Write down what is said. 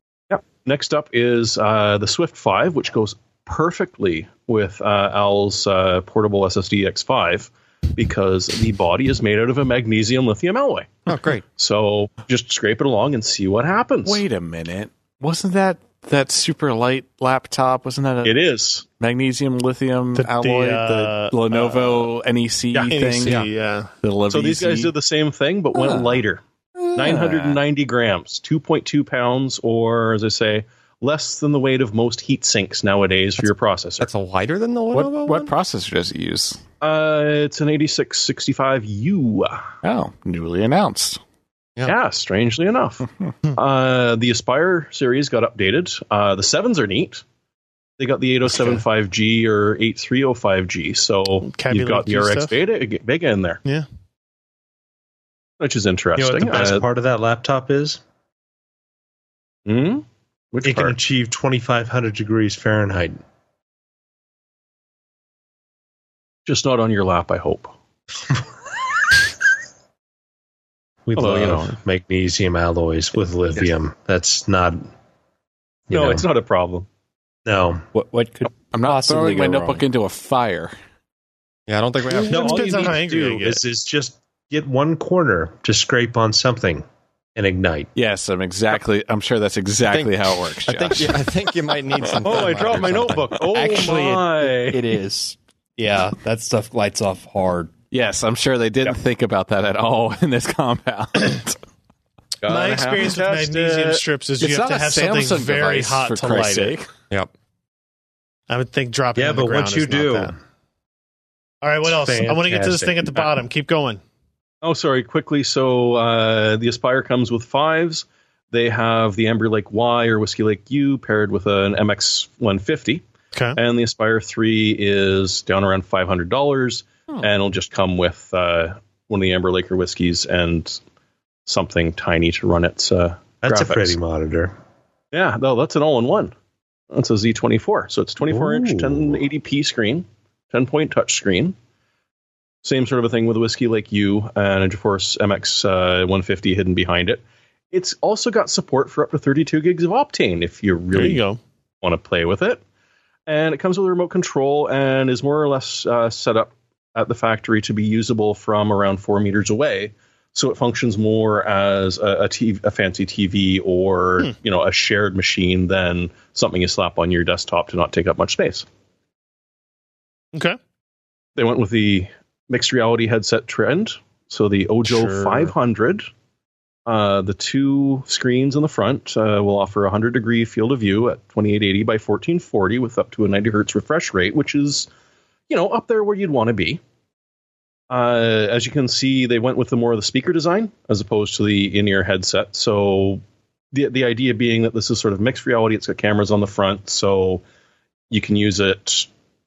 Next up is uh, the Swift 5, which goes perfectly with uh, Al's uh, portable SSD X5 because the body is made out of a magnesium lithium alloy. Oh, great. So just scrape it along and see what happens. Wait a minute. Wasn't that that super light laptop? Wasn't that a It is. magnesium lithium The- the, alloy? uh, the uh, Lenovo NEC E E thing. Yeah. The LVC. So these guys did the same thing but went lighter. 990 grams, 2.2 pounds, or as I say, less than the weight of most heat sinks nowadays for your processor. That's a lighter than the what oh Lenovo what one? processor does it use? Uh, it's an 8665U. Oh, newly announced. Yeah, strangely enough. uh, the Aspire series got updated. Uh, the 7s are neat. They got the 8075G or 8305G, so Cabulate you've got the G RX stuff. beta, Vega in there. Yeah. Which is You know interesting. what the best Uh, part of that laptop is? hmm? Which It can part? achieve 2,500 degrees Fahrenheit. Just not on your lap, I hope. We Although, love you magnesium alloys with lithium. That's not. you No, know, it's not a problem. No, What what could I'm not Possibly throwing my go notebook wrong. into a fire. Yeah, I don't think we have. No, no. it All you depends on need how to angry I do get. is, is just get one corner to scrape on something and ignite. Yes, I'm exactly. I'm sure that's exactly how it works. I Josh. think, you, I think you might need some. Oh, I thermite dropped or my something. notebook. Oh, Actually, it- my. it is? Yeah, that stuff lights off hard. yes, I'm sure they didn't think about that at all in this compound. Gotta My have experience to with test magnesium it. strips is It's you have not to a have something Samsung very device, hot for to light Christ's it. sake. Yep. I would think dropping. yeah, it on the but ground once you is not do, that. All right, what else? I want to get to this Fantastic. thing at the bottom. Keep going. Oh, sorry, quickly. So uh, the Aspire comes with fives. They have the Amber Lake Y or Whiskey Lake U paired with an MX 150. Okay. And the Aspire 3 is down around $500 and it'll just come with uh, one of the Amber Lake or Whiskeys and something tiny to run its. Uh, that's graphics. a pretty monitor. yeah, no, that's an all in one. That's a Z24. So it's 24 inch Ooh. 1080p screen, 10 point touch screen. Same sort of a thing with a Whiskey Lake U and a GeForce MX uh, 150 hidden behind it. It's also got support for up to 32 gigs of Optane if you There you really go. want to play with it. And it comes with a remote control and is more or less uh, set up at the factory to be usable from around four meters away. So it functions more as a, a, TV, a fancy TV or you know a shared machine than something you slap on your desktop to not take up much space. Okay. They went with the mixed reality headset trend, so the Ojo Sure. 500. Uh, the two screens in the front uh, will offer a 100 degree field of view at 2880 by 1440 with up to a 90 hertz refresh rate, which is, you know, up there where you'd want to be. Uh, as you can see, they went with the more of the speaker design as opposed to the in-ear headset. So the the idea being that this is sort of mixed reality. It's got cameras on the front, so you can use it